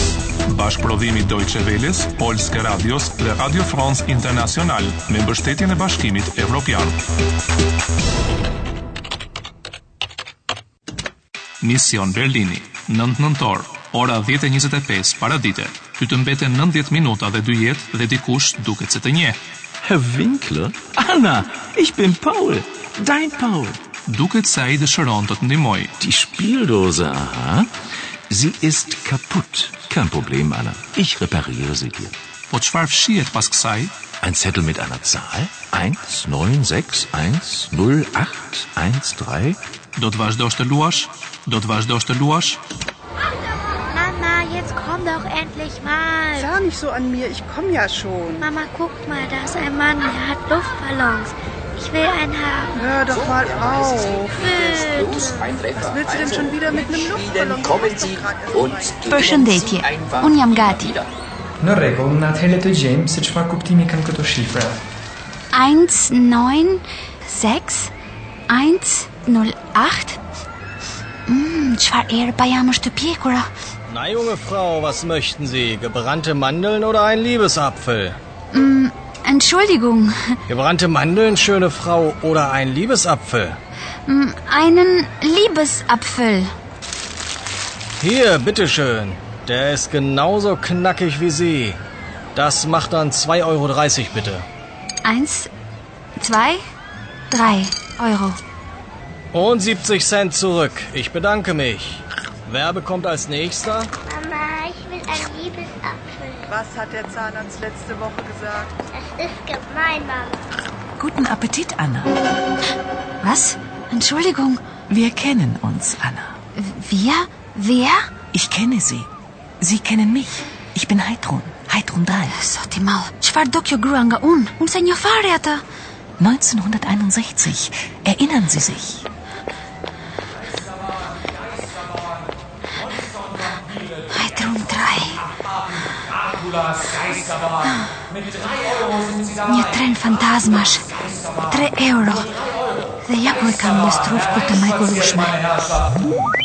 Bashkëprodhimi Deutsche Welles, Polske Radios dhe Radio France International me mbështetjen e Bashkimit Evropian. Mision Berlini, 9 nëntor, ora 10:25 paradite. Ty të mbeten 90 minuta dhe dy jetë dhe dikush duket se të njeh. Herr Winkler? Anna, ich bin Paul. Dein Paul. Duket se ai dëshiron të të ndihmoj. Die Spieldose, aha. Sie ist kaputt. Kein Problem, Anna. Ich repariere sie dir. Po çfarë fshihet pas kësaj? Ein Zettel mit einer Zahl? 1, 9, 6, 1, 0, 8, 1, 3. Do të vazhdosh të luash? Do të vazhdosh të luash? Mama, jetzt komm doch endlich mal. Sag nicht so an mir, ich komme ja schon. Mama, guck mal, da ist ein Mann, der hat Luftballons. Ich will einen haben. Hör doch mal auf. Bitte. Was willst du denn schon wieder mit einem Luftballon? Also, Kommen Sie und Përshëndetje, unë jam gati. Në rregull, në atëherë le të gjejmë se çfarë kuptimi kanë këto shifra. 1, 9, 6, 1, 0, 8. Mm, qfar erë pa jam është të pjekura. Na junge Frau, was möchten Sie? Gebrannte Mandeln oder ein Liebesapfel? Entschuldigung, Gebrannte Mandeln, schöne Frau, oder ein Liebesapfel? mm, einen Liebesapfel. Hier, bitteschön. Der ist genauso knackig wie Sie. Das macht dann 2,30 Euro bitte. 1, 2, 3 Euro. Und 70 Cent zurück. Ich bedanke mich. Wer bekommt als nächster? Mama, ich will einen Liebesapfel. Was hat der Zahnarzt letzte Woche gesagt? Das ist gemein, Mama. Guten Appetit, Anna. Was? Entschuldigung, Wir kennen uns, Anna. wir? Wer? Ich kenne Sie. Sie kennen mich. Ich bin Heidrun. Heidrun 3. Zoti mall, qfar do kjo grua nga unë? Unë se një fare atë. 1961. Erinnern Sie sich? Hajtë rrumë traj. Një tren fantazmash, 3 euro, dhe ja ku e kam një strufë për të majgurushme.